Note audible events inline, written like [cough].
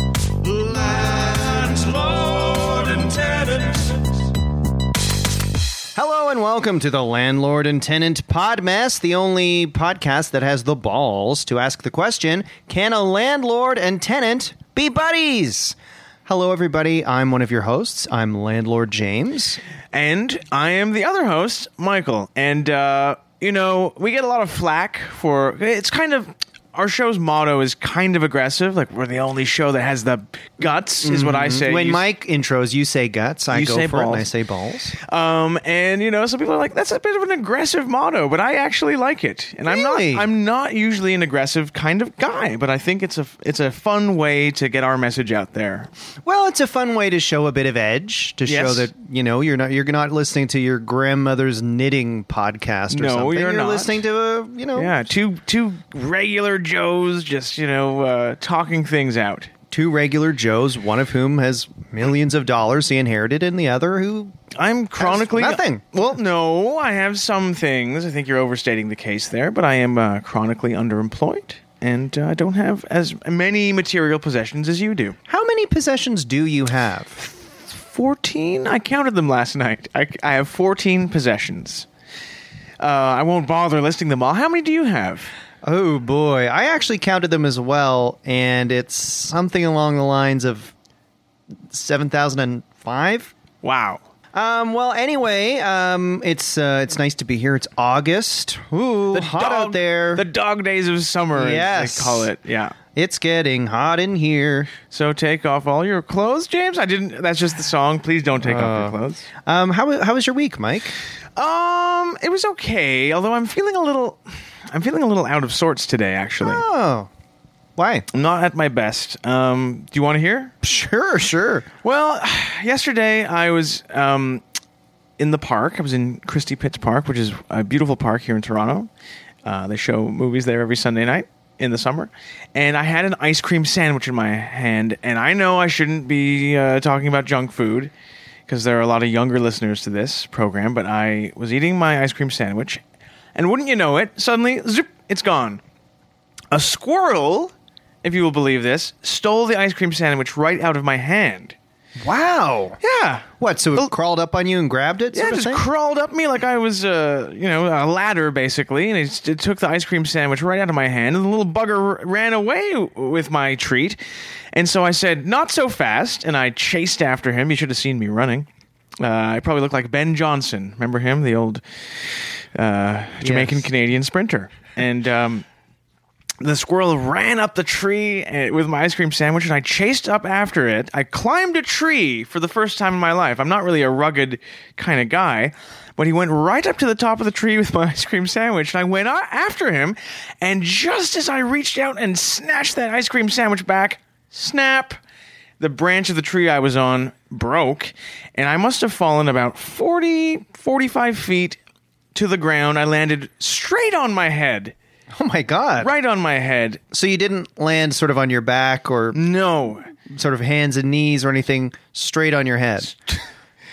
Landlord and tenant. Hello and welcome to the Landlord and Tenant Podmas, the only podcast that has the balls to ask the question Can a landlord and tenant be buddies? Hello, everybody. I'm one of your hosts. I'm Landlord James. And I am the other host, Michael. And, uh, you know, we get a lot of flack for it's kind of our show's motto is kind of aggressive. Like, we're the only show that has the guts, is what I say. Mm-hmm. When You- Mike intros, you say guts, I You go say for it, and I balls. say balls. Um, and you know, some people are like, "That's a bit of an aggressive motto," but I actually like it, and Really? I'm not. I'm not usually an aggressive kind of guy, but I think it's a it's a fun way to get our message out there. Well, it's a fun way to show a bit of edge to Yes. show that you know you're not you're not listening to your grandmother's knitting podcast or No, something. you're not. listening to a you know Yeah, two two regular Joes just you know uh, talking things out. two regular Joes, one of whom has millions of dollars he inherited, and the other who I'm chronically nothing. Well, no, I have some things. I think you're overstating the case there, but I am uh, chronically underemployed, and uh, I don't have as many material possessions as you do. how many possessions do you have? 14 i counted them last night i, I have 14 possessions uh, i won't bother listing them all how many do you have Oh boy, I actually counted them as well, and it's something along the lines of seven thousand and five. wow Um, well, anyway, um, it's uh, it's nice to be here. It's August. Ooh, hot out Dog- there. the dog days of summer yes Yes. they call it yeah It's getting hot in here. so take off all your clothes james i didn't that's just the song please don't take off your clothes Um, how how was your week, Mike? um it was okay although i'm feeling a little i'm feeling a little out of sorts today actually Oh, why? i'm not at my best um do you want to hear Sure, sure. Well, [sighs] yesterday I was um, in the park. I was in Christie Pitts Park, which is a beautiful park here in Toronto. Uh, they show movies there every Sunday night in the summer. And I had an ice cream sandwich in my hand. And I know I shouldn't be uh, talking about junk food because there are a lot of younger listeners to this program, but I was eating my ice cream sandwich. And wouldn't you know it, suddenly, zoop, it's gone. A squirrel, if you will believe this, stole the ice cream sandwich right out of my hand. Wow. Yeah. What? So it Well- crawled up on you and grabbed it? Yeah, sort it of thing? just crawled up me like I was, uh, you know, a ladder basically, and it, just- it took the ice cream sandwich right out of my hand, and the little bugger r- ran away w- with my treat, and so I said, "Not so fast!" and I chased after him. You should have seen me running. Uh, I probably looked like Ben Johnson. Remember him, the old uh, Jamaican Canadian sprinter, and. Um, the squirrel ran up the tree eh, with my ice cream sandwich and I chased up after it. I climbed a tree for the first time in my life. I'm not really a rugged kind of guy, but he went right up to the top of the tree [laughs] with my ice cream sandwich and I went a- after him. And just as I reached out and snatched that ice cream sandwich back, snap, the branch of the tree I was on broke and I must have fallen about 40, 45 feet to the ground. I landed straight on my head. Oh my god. Right on my head. So you didn't land sort of on your back or No. sort of hands and knees or anything straight on your head.